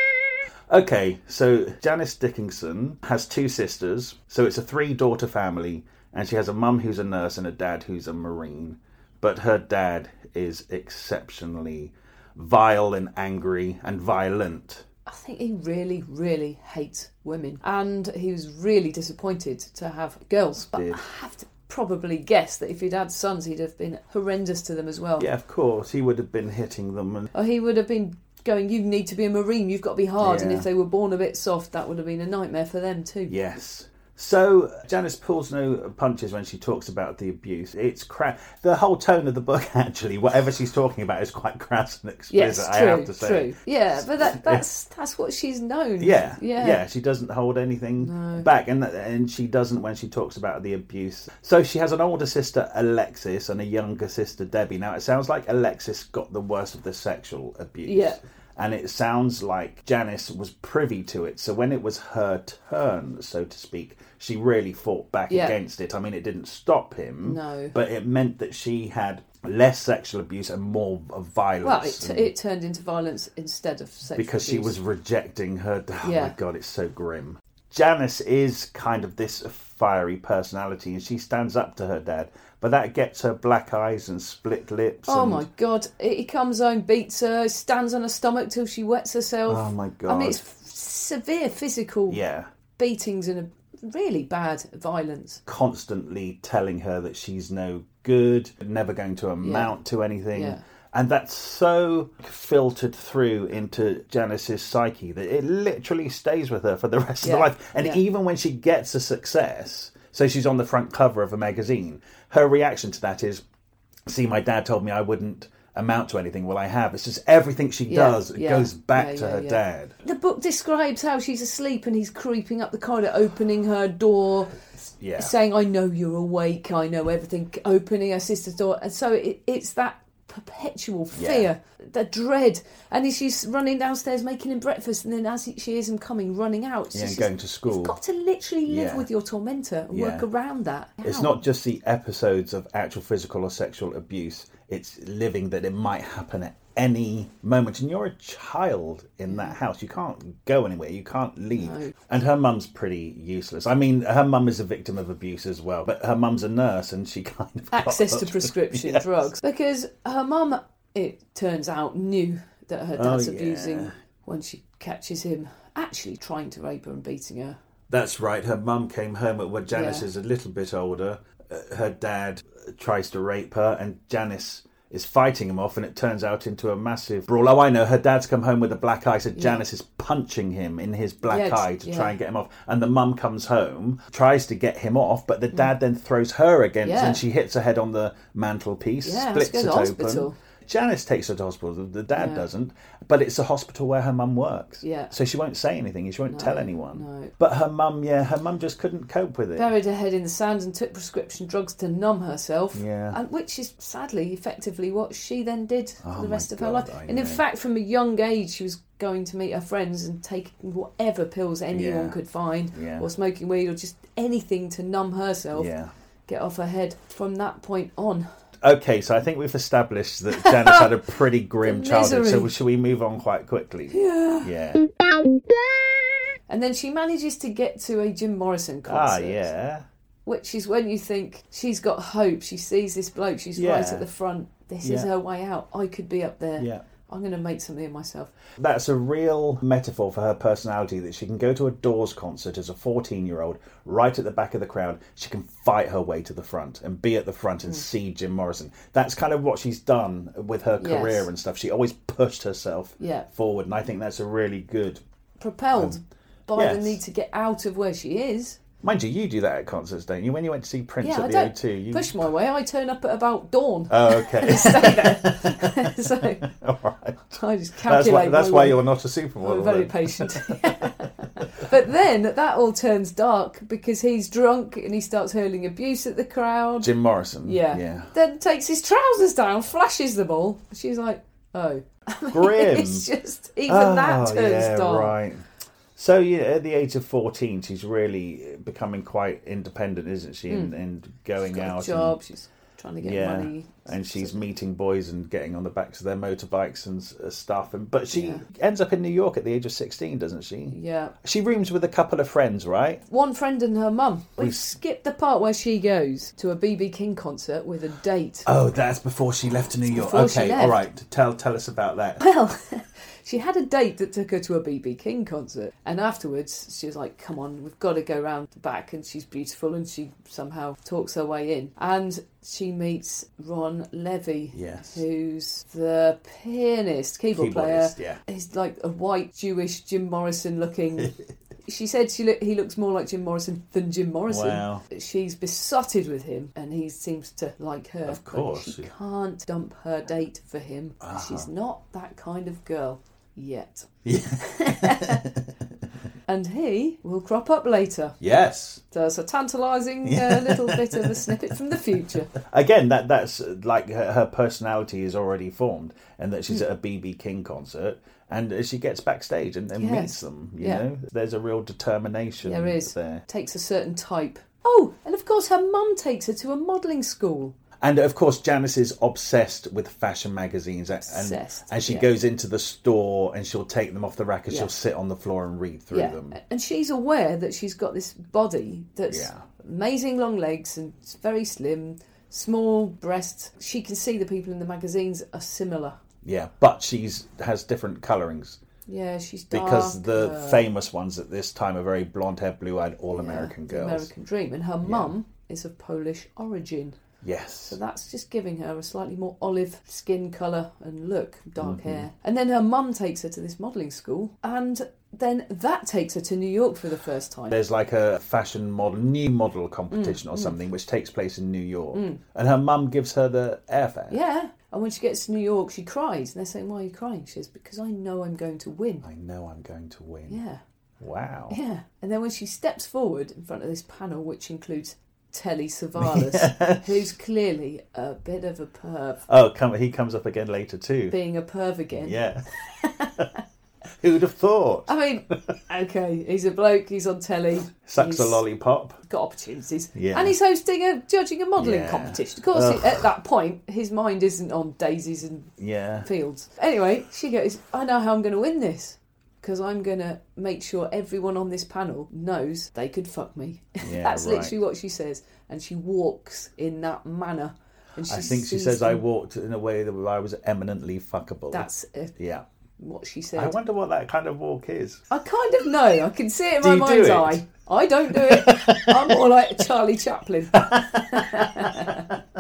Okay, so Janice Dickinson has two sisters, so it's a three daughter family, and she has a mum who's a nurse and a dad who's a marine. But her dad is exceptionally vile and angry and violent. I think he really, really hates women, and he was really disappointed to have girls. But I have to probably guess that if he'd had sons, he'd have been horrendous to them as well. Yeah, of course, he would have been hitting them and Or he would have been going, you need to be a Marine, you've got to be hard. And Yeah. if they were born a bit soft, that would have been a nightmare for them too. Yes. So Janice pulls no punches when she talks about the abuse. It's cra- the whole tone of the book actually. Whatever she's talking about is quite crass and Yes, explicit. true, I have to say. true. Yeah, but that, that's that's what she's known. Yeah, yeah, She doesn't hold anything back, and that, and she doesn't when she talks about the abuse. So she has an older sister Alexis and a younger sister Debbie. Now it sounds like Alexis got the worst of the sexual abuse. Yeah. And it sounds like Janice was privy to it. So when it was her turn, so to speak, she really fought back Yeah. against it. I mean, it didn't stop him. No. But it meant that she had less sexual abuse and more of violence. Well, it, and- it turned into violence instead of sex because she was rejecting her. Oh my Yeah. god, it's so grim. Janice is kind of this fiery personality, and she stands up to her dad, but that gets her black eyes and split lips. Oh and- my god! He comes home, beats her, stands on her stomach till she wets herself. Oh my I God. mean, it's f- severe physical Yeah, beatings and a really bad violence. constantly telling her that she's no good, never going to amount to anything. Yeah. And that's so filtered through into Janice's psyche that it literally stays with her for the rest of Yeah, her life. And yeah. even when she gets a success, so she's on the front cover of a magazine, her reaction to that is, see, my dad told me I wouldn't amount to anything. Well, I have. It's just everything she Yeah, does it yeah, goes back yeah, to yeah, her yeah. dad. The book describes how she's asleep and he's creeping up the corridor, opening her door, Yeah. saying, "I know you're awake. I know everything." Opening her sister's door, and so it, it's that perpetual fear, the dread, and she's running downstairs making him breakfast, and then as he- she hears him coming, running out, so Yeah, and she's- going to school. You've got to literally live Yeah. with your tormentor and work Yeah. around that. It's How? not just the episodes of actual physical or sexual abuse, it's living that it might happen at any moment. And you're a child in that house. You can't go anywhere, you can't leave. And her mum's pretty useless. I mean, her mum is a victim of abuse as well, but her mum's a nurse and she kind of. got- access to prescription Yes. drugs because her mum, it turns out, knew that her dad's Oh, yeah. abusing when she catches him actually trying to rape her and beating her. That's right. Her mum came home at when Janice Yeah. is a little bit older. Uh, Her dad tries to rape her, and Janice is fighting him off, and it turns out into a massive brawl. Oh, I know. Her dad's come home with a black eye, so Janice is punching him in his black Yeah, eye to yeah. try and get him off. And the mum comes home, tries to get him off, but the dad then throws her against, Mm. Yeah. and she hits her head on the mantelpiece, Yeah, has to splits go it to open. hospital. Janice takes her to hospital. The the dad Yeah. doesn't, but it's a hospital where her mum works. Yeah. So she won't say anything. She won't tell anyone. no. But her mum, yeah, her mum just couldn't cope with it. Buried her head in the sand and took prescription drugs to numb herself, Yeah. and which is sadly, effectively, what she then did for Oh the my rest of her God, life. I and know. in fact, from a young age, she was going to meet her friends and taking whatever pills anyone Yeah. could find, Yeah. or smoking weed, or just anything to numb herself. yeah. get off her head from that point on. Okay, so I think we've established that Janice had a pretty grim The childhood. So misery. should we move on quite quickly? Yeah. Yeah. And then she manages to get to a Jim Morrison concert, Ah, yeah. which is when you think she's got hope. She sees this bloke, she's Yeah. right at the front. This is Yeah. her way out. I could be up there. Yeah. I'm going to make something of myself. That's a real metaphor for her personality that she can go to a Doors concert as a 14 year old, right at the back of the crowd. She can fight her way to the front and be at the front Hmm. and see Jim Morrison. That's kind of what she's done with her Yes. career and stuff. She always pushed herself Yeah. forward, and I think that's a really good. Propelled by Um, yes. the need to get out of where she is. Mind you, you do that at concerts, don't you? When you went to see Prince Yeah, at I the don't O2, you. push my way. I turn up at about dawn. Oh, okay. Stay there. so All right. I just calculate. That's why, my that's why way. you're not a supermodel. I'm very then. patient. but then that all turns dark because he's drunk and he starts hurling abuse at the crowd. Jim Morrison. yeah. Yeah. Then takes his trousers down, flashes them all. She's like, oh. Grim. it's just, even that Oh, turns dark. right. So yeah, at the age of fourteen, she's really becoming quite independent, isn't she? And, and going Hmm. She's got out, a job, she's trying to and, get yeah, money. and she's meeting boys and getting on the backs of their motorbikes and s- uh, stuff. And but she ends up in New York at the age of sixteen, doesn't she? Yeah. She rooms with a couple of friends, right? One friend and her mum. We've We've- skipped the part where she goes to a BB King concert with a date. Oh, that's before she left to New York. before she Okay, left. all right. Tell tell us about that. Well, she had a date that took her to a BB King concert, and afterwards she was like, "Come on, we've got to go round the back." And she's beautiful, and she somehow talks her way in, and she meets Ron John Levy, Yes. who's the pianist, keyboard player. Keyboardist, yeah. He's like a white Jewish Jim Morrison looking. she said she look, he looks more like Jim Morrison than Jim Morrison. Wow. She's besotted with him, and he seems to like her. Of but course. Uh-huh. she can't dump her date for him. She's not that kind of girl yet. and he will crop up later. Yes. There's a tantalising uh, little bit of a snippet from the future. Again, that that's uh, like her, her personality is already formed, and that she's Hmm. at a BB King concert, and uh, she gets backstage and, and Yes. meets them. You Yeah. know, there's a real determination There is. there. Takes a certain type. Oh, and of course, her mum takes her to a modelling school. And of course, Janice is obsessed with fashion magazines, a- and Obsessed, and she yeah. goes into the store and she'll take them off the rack and Yeah. she'll sit on the floor and read through them. And she's aware that she's got this body that's Yeah. amazing long legs and it's very slim, small breasts. She can see the people in the magazines are similar. Yeah, but she's has different colorings Yeah, she's dark. because the uh, famous ones at this time are very blonde hair, blue eyed, all American yeah, the girls. American dream. And her mum is of Polish origin. Yes, So that's just giving her a slightly more olive skin colour and look, dark Mm-hmm. hair. And then her mum takes her to this modelling school, and then that takes her to New York for the first time. there's like a fashion model, new model competition Mm, or something which takes place in New York, and her mum gives her the airfare. Yeah. And when she gets to New York, she cries. And they're saying, Why are you crying? She says, Because I know I'm going to win. I know I'm going to win. Yeah. Wow. Yeah. And then when she steps forward in front of this panel, which includes Telly Savalas, who's clearly a bit of a perv, Oh, come, he comes up again later too. being a perv again. Yeah. Who'd have thought? I mean, okay, he's a bloke, he's on telly, Sucks a he's- lollipop. got opportunities. Yeah. And he's hosting a judging a modelling Yeah. competition. Of course, he- at that point, his mind isn't on daisies and Yeah. fields. Anyway, she goes, I know how I'm going to win this because I'm going to make sure everyone on this panel knows they could fuck me. Yeah, That's right. literally what she says. And she walks in that manner. And she I think she sees says I them. walked in a way that I was eminently fuckable. That's uh, yeah. what she I said. wonder what that kind of walk is. I kind of know. I can see it in my you do mind's it? eye. I don't do it. I'm more like Charlie Chaplin.